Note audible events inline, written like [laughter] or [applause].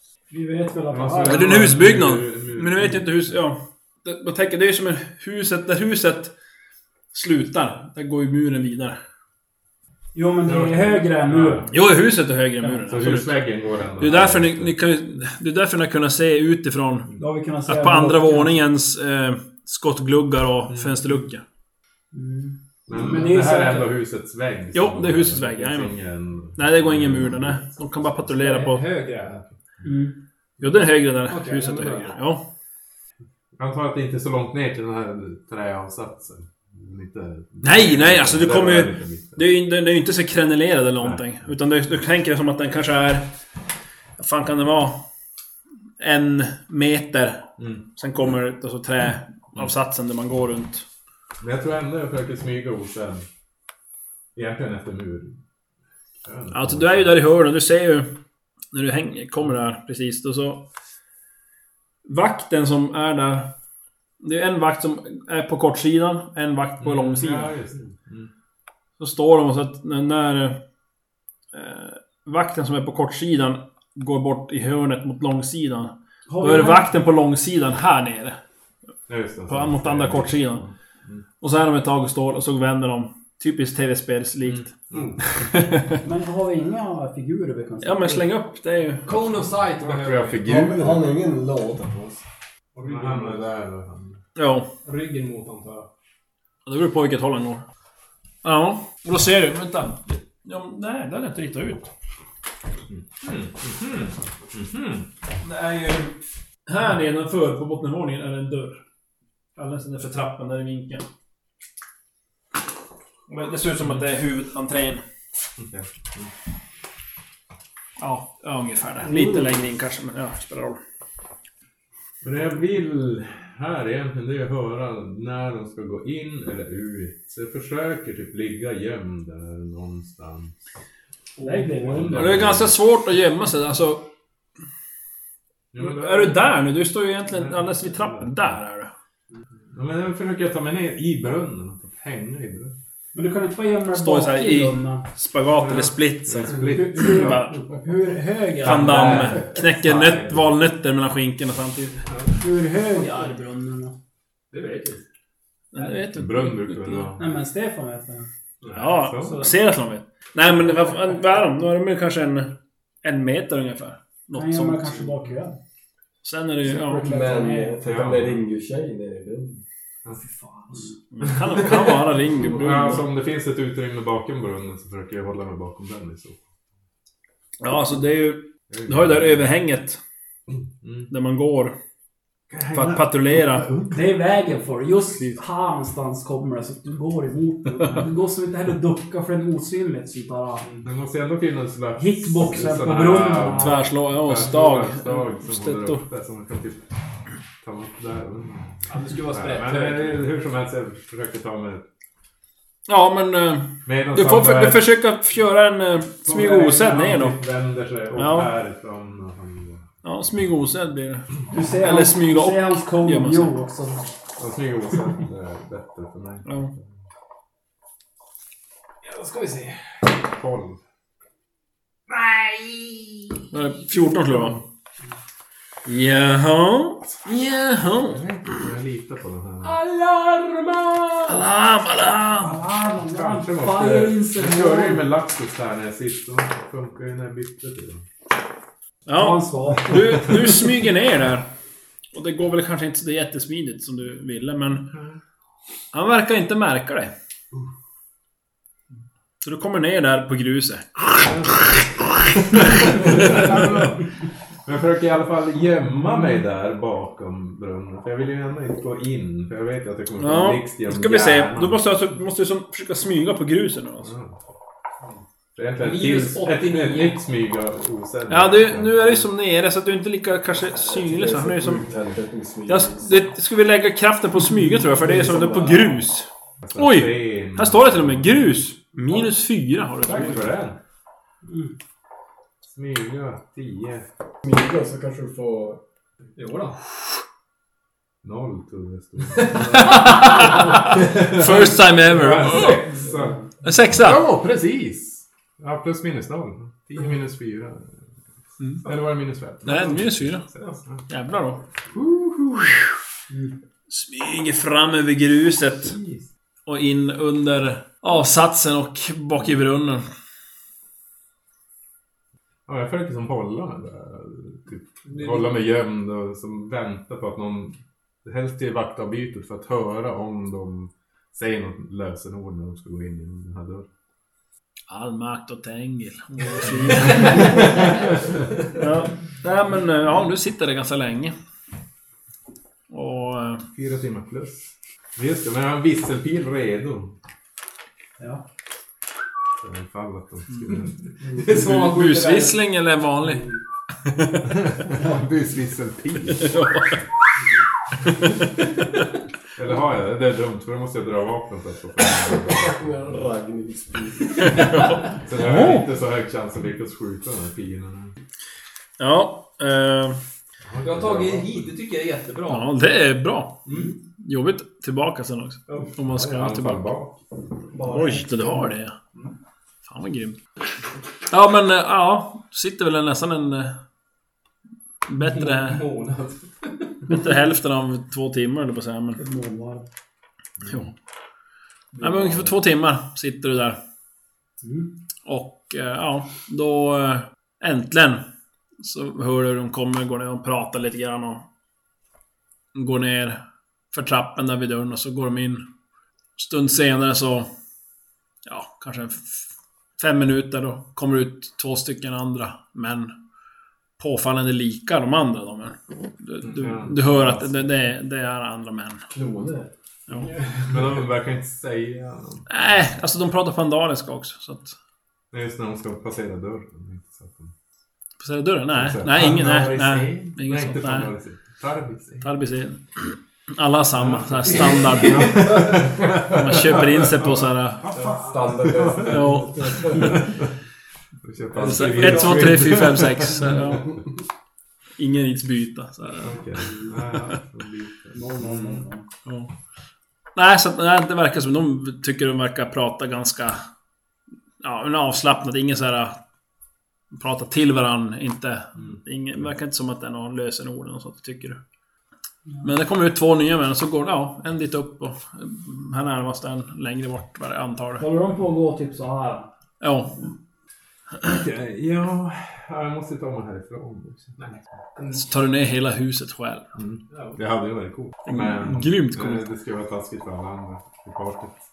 Vi vet väl att det Alltså, är. Men det är en husbyggnad. Men du vet ju inte hus... Ja. Det- Man tänker, det är ju som en huset... Där huset slutar, där går ju muren vidare. Jo, men det är högre än muren. Jo, huset är högre än muren. Så absolut. husväggen går ändå Det är därför ni, ni kan ju... Det är därför ni har kunnat se utifrån. Då har vi kunnat se... Att på andra våningens eh, skottgluggar och fönsterluckor. Mm. Men, Men det är det, ju här är säkert- ändå husets vägg. Jo, som- det är husets vägg, Det jajamän. finns ingen- Nej, det går ingen mur där. Nej. De kan bara patrullera på... Högre här. Mm. Jo, den är högre där. Okej, huset är ja, men då- högre. Ja. Jag antar att det inte är så långt ner till den här träavsatsen. Lite... Nej, nej, alltså du Det kommer var ju- lite mitt. Det är ju den är ju inte så krenelerad eller någonting. Utan det, du tänker det som att den kanske är... Vad fan kan det vara? En meter. Mm. Sen kommer alltså, träavsatsen där man går runt. Men jag tror ändå jag försöker smyga osen. Egentligen efter mur. Alltså du är ju där i hörnet. Du ser ju... När du hänger, kommer där precis. Då så... Vakten som är där... Det är en vakt som är på kortsidan, en vakt Mm. på långsidan. Ja, just det. Mm. Så står de så att när- när eh, vakten som är på kortsidan går bort i hörnet mot långsidan. Har Då vi är det den här- vakten på långsidan här nere. Ja, just det. På, mot andra kortsidan. Mm. Och så är de ett tag och står och så vänder de. Typiskt Mm. tv-spelslikt. Men har vi inga figurer vi kan se? Ja men släng upp, det är ju... Cone of sight Vart behöver vi har vi. Ja, men figurer. han har ingen låda på oss. Och Han Ryggen, hamnar mot- där och han... Ja. ryggen mot antar jag. Det beror på vilket håll han går. Ja. Och då ser du, vänta. Ja, nej, den är inte riktigt ut. Det är ju... Här nedanför på bottenvåningen är det en dörr. Alldeles nedanför trappan, där i vinkeln. Men det ser ut som att det är huvudentrén. Okej. Ja, ja, ungefär där. Lite längre in kanske, men ja, det spelar roll. Men det jag vill här egentligen det är att höra när de ska gå in eller ut. Så jag försöker typ ligga gömd där någonstans. Det blir det. Ja, det är ganska svårt att gömma sig. Alltså, Ja, men då- är du där nu? Du står ju egentligen alldeles vid trappen. Där är du. Ja, men jag försöker ta mig ner i brunnen. och Typ hänga i brunnen. Men du kan inte bara gömma dig Står så här bak i- i rummet. Spagat eller split. Så. Split. Bara Hur hög är Van den? Damme knäcker nöt, valnötter mellan skinkorna samtidigt. Hur hög är brunnen? då? Det vet jag. Nej, det vet du. Brunn brukar väl vara... Nej men Stefan vet det. Ja, ser att de vet. Nej men vad fan, vad är de? Då är de ju kanske en, en meter ungefär. Han Något gömmer sånt. kanske bak i ön. Sen är det ju... Ja, Men eh, tänk om det ringer ju tjej nere i rummet. kan, kan vara ring. Ja, så om det finns ett utrymme bakom brunnen så försöker jag hålla mig bakom den i så fall. Ja, alltså det är ju... Du har ju det här överhänget. Mm. Där man går. För att patrullera. Det är vägen för dig. Just här någonstans kommer det så att du går emot det. Det går som inte heller ducka för en osynligt sånt där. Det måste ju ändå finnas slags... Hitboxen på sån här- brunnen. Tvärslå... Ja, stag. Stag som håller Stöttor. upp där som man kan typ ta mig upp där. Ja, det skulle vara Men det sprätthög. är hur som helst, jag försöker ta mig... Ja, men... eh, Medan Du får han för, börjar- du försöka göra en eh, smyg osedd ner då. Han typ vänder sig upp Ja. härifrån och han... Ja, smyg osedd blir det. Du ser Eller hans- smyga Du ser och hans komjo gömma sig. också. Han [laughs] smyger osett eh, bättre för mig. Ja. Ja, då ska vi se. 12. Nej, 14 slår jag. Jaha. Jaha. Jag litar på den här. Alarma! Alarm, alarm! Alarm! Kanske alarm. måste... Fire in the Jag körde ju hole. med Laxus där när jag sist. Då funkar ju när jag bytte till dem. Ta en Ja, svar. du, du smyger ner där. Och det går väl kanske inte så jättesmidigt som du ville, men... Han verkar inte märka det. Så du kommer ner där på gruset. [laughs] Men jag försöker i alla fall gömma mig där bakom brunnen. För jag vill ju ändå inte gå in. För jag vet ju att det kommer att Ja, bli blixt nu genom ska vi se. hjärnan. Då måste jag alltså, måste du som, försöka smyga på gruset nu alltså. Det är egentligen ett Minus till- ett- ett 89. nytt smyg av osedd. Ja, du, nu är det ju som nere så att du är inte lika kanske synlig så. Han är ju som... Jag, det ska vi lägga kraften på smyga tror jag, för det är som det är på grus. Alltså, Oj! Här står det till och med grus. Minus fyra har du. Tack för det. Smyga 10. Smyga så kanske du får... Jodå. Noll tog det stod. [laughs] First time ever. Sexa. En sexa. Ja, precis! Mm. Ja, plus minus noll. 10 minus 4. Eller var det minus 5? Nej, minus fyra. Jävlar då. Smyger fram över gruset. Och in under avsatsen och bak i brunnen. Ja, jag försöker som hålla mig där. Typ, hålla mig gömd och som vänta på att någon... Helst till vaktavbytet för att höra om de säger något lösenord när de ska gå in genom den här dörren. All makt åt Tengil. ja, nej men eh, ja, du sitter där ganska länge. Och... eh, Fyra timmar plus. Just det, men jag har en visselpil redo. Ja. Så I fall att de skulle... Det är så man skjuter där. Busvissling eller vanlig? Busvisselpil. Eller har jag det? Det är dumt för då måste jag dra vapen för att få fram den. Ragnarspik. Så jag har inte så hög chans att lyckas skjuta den här fienden. Ja, eh, Jag har tagit hit, det tycker jag är jättebra. ja, det är bra. Mm. Jobbigt tillbaka sen också. Om man ska tillbaka. bak. Oj, så du har det. Mm. Fan vad grymt. Ja, men eh, ja. Sitter väl nästan en... eh, Bättre, Månad. bättre hälften av två timmar eller på så här, men... Ett målvarv. Jo. Nej, men ungefär två timmar sitter du där. Mm. Och eh, ja, då eh, äntligen så hör du hur de kommer, går ner och pratar lite grann och går ner för trappen där vid dörren och så går de in. Stund senare så, ja, kanske en f- fem minuter då kommer ut två stycken andra män. Påfallande lika de andra de är. Du, du, du hör att det, det, det är andra män. Kronor. Ja. Men de verkar inte säga något. Nej, alltså de pratar pandaliska också. Så att... Det är just när de ska passera dörren. Inte så att de- Passera dörren? Nej, så här, nej, ingen, nej, "Pandarisé." nej. Inget Alltså, Nej, inte sånt, nej. Pandarisé. Tarbisé. Tarbisé. Alla har samma, så här standard. Man köper in sig på så här... [laughs] Standardlösning. Ja, De köper så alltid 1, 2, vitt 3, skinn. 4, 5, 6. Så här, ja. Ingen rits byta. Så här, Okej. Ja, ja, så blir det. Mm. ja. Nej, så att, nej, det verkar som de tycker de verkar prata ganska... Ja, men avslappnat. Ingen så här... Prata till varann, inte... Mm. Ingen, verkar inte som att det är någon lösenord eller något sånt, tycker du. Men det kommer ut två nya män, så går det, ja, en dit upp och... eh, Här närmast en längre bort, vad det antar du. Håller de på att gå typ så här? Ja. Okej, Ja, jag måste ta mig härifrån. Mm. Så tar du ner hela huset själv. Det hade ju varit coolt. Men Mm. Grymt men coolt. det skulle vara taskigt för alla andra i partiet.